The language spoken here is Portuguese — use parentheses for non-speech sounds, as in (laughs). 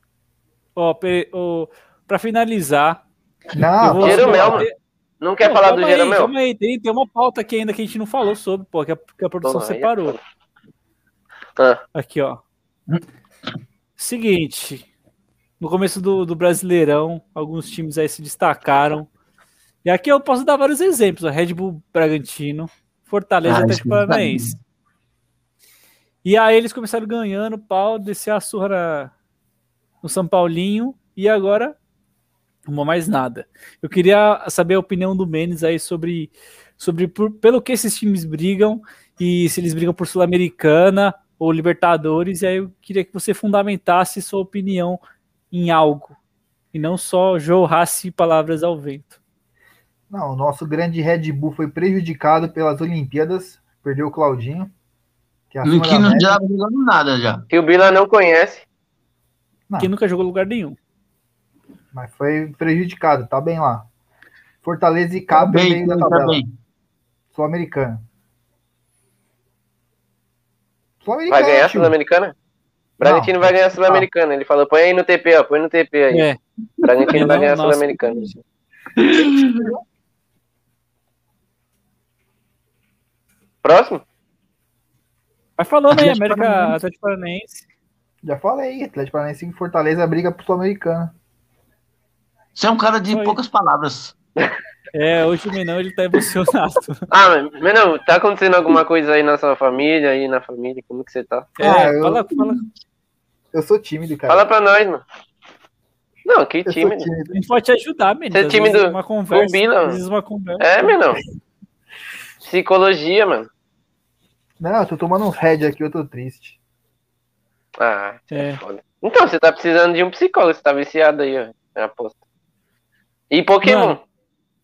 Ó, pe- ó, pra finalizar, (laughs) Não, eu vou. um Jeromel, mano. Não quer Não, falar calma do aí, Jeromel? Calma aí, tem, tem uma pauta aqui ainda que a gente não falou sobre, pô, que a, que a produção Porra, aí é separou. Ah. Aqui, ó. Seguinte. No começo do, do Brasileirão, alguns times aí se destacaram. E aqui eu posso dar vários exemplos. ó, Red Bull Bragantino, Fortaleza e Ah, isso Atlético não sabia. Paranaense. E aí eles começaram ganhando, pau, descer a surra na- no São Paulinho. E agora, não mais nada. Eu queria saber a opinião do Menes aí sobre, sobre por- pelo que esses times brigam e se eles brigam por Sul-Americana ou Libertadores, e aí eu queria que você fundamentasse sua opinião em algo, e não só jorrasse palavras ao vento. Não, o nosso grande Red Bull foi prejudicado pelas Olimpíadas. Perdeu o Claudinho. Que é acima Que da não média. já tá jogando nada já. Que o Bila não conhece. Ah. Quem nunca jogou em lugar nenhum. Mas foi prejudicado, tá bem lá. Fortaleza e Cabo no meio Bem, da tá tabela. bem. Sul-Americana. Vai Sul-Americana. ganhar a tio. Sul-Americana? Bragantino vai ganhar a Sul-Americana. Ele falou, põe aí no TP, ó. Põe no TP aí. É, Bragantino Não, vai ganhar a nossa. Sul-Americana. Próximo? vai falando aí, Atlético América Paranaense. Atlético Paranaense. Já falei, Atlético Paranaense e Fortaleza briga pro Sul-Americana. Você é um cara de Foi. poucas palavras. É, hoje o Menão ele tá emocionado. Ah, mas- mas não, tá acontecendo alguma coisa aí na sua família, aí na família, como que você tá? É, (laughs) Ah, eu- fala, fala, Eu sou tímido, cara. Fala pra nós, mano. Não, que É. eu time. sou tímido. a gente pode te ajudar, Menino. Você é às time vezes do- uma conversa, Bila, às vezes uma conversa. É, meu não. Psicologia, mano. Não, eu tô tomando um head aqui, eu tô triste. Ah, É. foda. Então, você tá precisando de um psicólogo, você tá viciado aí, ó. Eu aposto. E Pokémon? Mano,